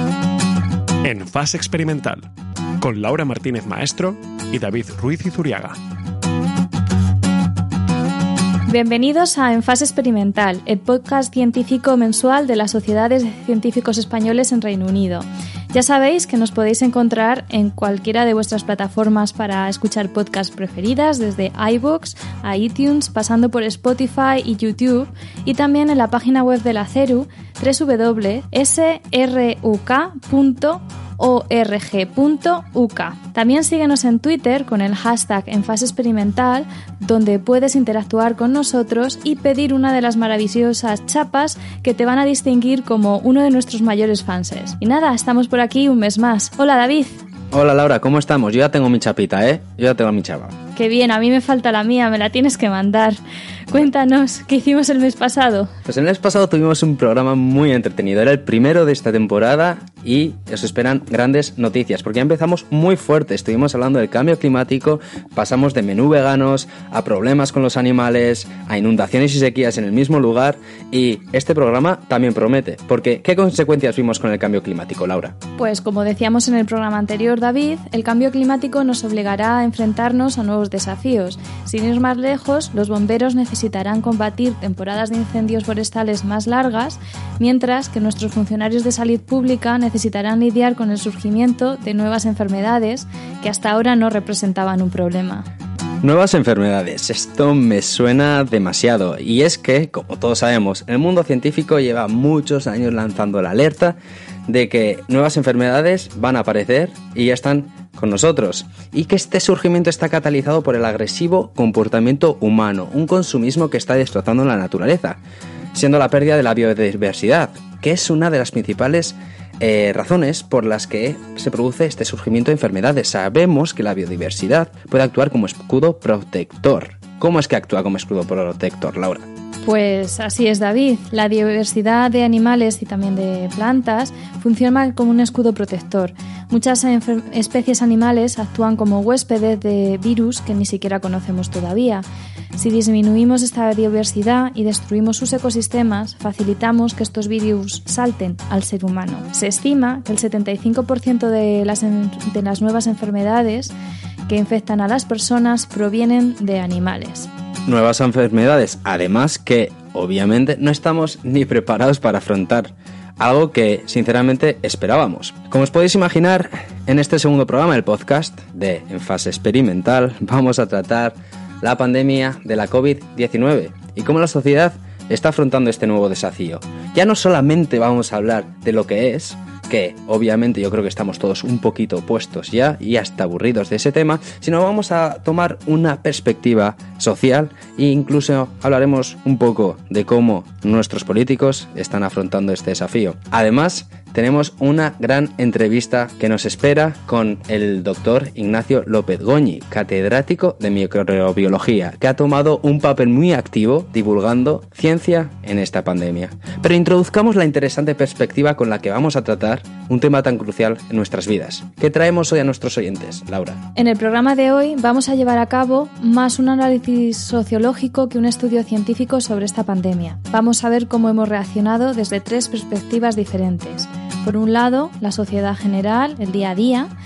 En fase experimental, con Laura Martínez Maestro y David Ruiz Izuriaga. Bienvenidos a En Fase Experimental, el podcast científico mensual de las Sociedades de Científicos Españoles en Reino Unido. Ya sabéis que nos podéis encontrar en cualquiera de vuestras plataformas para escuchar podcasts preferidas, desde iBooks a iTunes, pasando por Spotify y YouTube, y también en la página web de la CERU, www.sruk.org.uk. También síguenos en Twitter con el hashtag en fase experimental, donde puedes interactuar con nosotros y pedir una de las maravillosas chapas que te van a distinguir como uno de nuestros mayores fanses. Y nada, estamos por aquí un mes más. Hola David. Hola Laura, ¿cómo estamos? Yo ya tengo mi chapita, ¿eh? Yo ya tengo mi chapa. Qué bien, a mí me falta la mía, me la tienes que mandar. Cuéntanos, ¿qué hicimos el mes pasado? Pues el mes pasado tuvimos un programa muy entretenido, era el primero de esta temporada y os esperan grandes noticias, porque ya empezamos muy fuerte, estuvimos hablando del cambio climático, pasamos de menú veganos a problemas con los animales, a inundaciones y sequías en el mismo lugar y este programa también promete, porque ¿qué consecuencias vimos con el cambio climático, Laura? Pues como decíamos en el programa anterior, David, el cambio climático nos obligará a enfrentarnos a nuevos desafíos. Sin ir más lejos, los bomberos necesitarán combatir temporadas de incendios forestales más largas, mientras que nuestros funcionarios de salud pública necesitarán lidiar con el surgimiento de nuevas enfermedades que hasta ahora no representaban un problema. Nuevas enfermedades, esto me suena demasiado y es que, como todos sabemos, el mundo científico lleva muchos años lanzando la alerta de que nuevas enfermedades van a aparecer y ya están con nosotros y que este surgimiento está catalizado por el agresivo comportamiento humano, un consumismo que está destrozando la naturaleza, siendo la pérdida de la biodiversidad, que es una de las principales eh, razones por las que se produce este surgimiento de enfermedades. Sabemos que la biodiversidad puede actuar como escudo protector. ¿Cómo es que actúa como escudo protector, Laura? Pues así es, David. La diversidad de animales y también de plantas funciona como un escudo protector. Muchas especies animales actúan como huéspedes de virus que ni siquiera conocemos todavía. Si disminuimos esta diversidad y destruimos sus ecosistemas, facilitamos que estos virus salten al ser humano. Se estima que el 75% de las, de las nuevas enfermedades que infectan a las personas provienen de animales nuevas enfermedades, además que obviamente no estamos ni preparados para afrontar algo que sinceramente esperábamos. Como os podéis imaginar, en este segundo programa del podcast de En fase experimental vamos a tratar la pandemia de la COVID-19 y cómo la sociedad está afrontando este nuevo desafío. Ya no solamente vamos a hablar de lo que es, que obviamente yo creo que estamos todos un poquito puestos ya y hasta aburridos de ese tema, sino vamos a tomar una perspectiva social e incluso hablaremos un poco de cómo nuestros políticos están afrontando este desafío. Además, tenemos una gran entrevista que nos espera con el doctor Ignacio López Goñi, catedrático de microbiología, que ha tomado un papel muy activo divulgando ciencia en esta pandemia. Pero introduzcamos la interesante perspectiva con la que vamos a tratar un tema tan crucial en nuestras vidas. ¿Qué traemos hoy a nuestros oyentes, Laura? En el programa de hoy vamos a llevar a cabo más un análisis sociológico que un estudio científico sobre esta pandemia. Vamos a ver cómo hemos reaccionado desde tres perspectivas diferentes por un lado, la sociedad general, el día a día,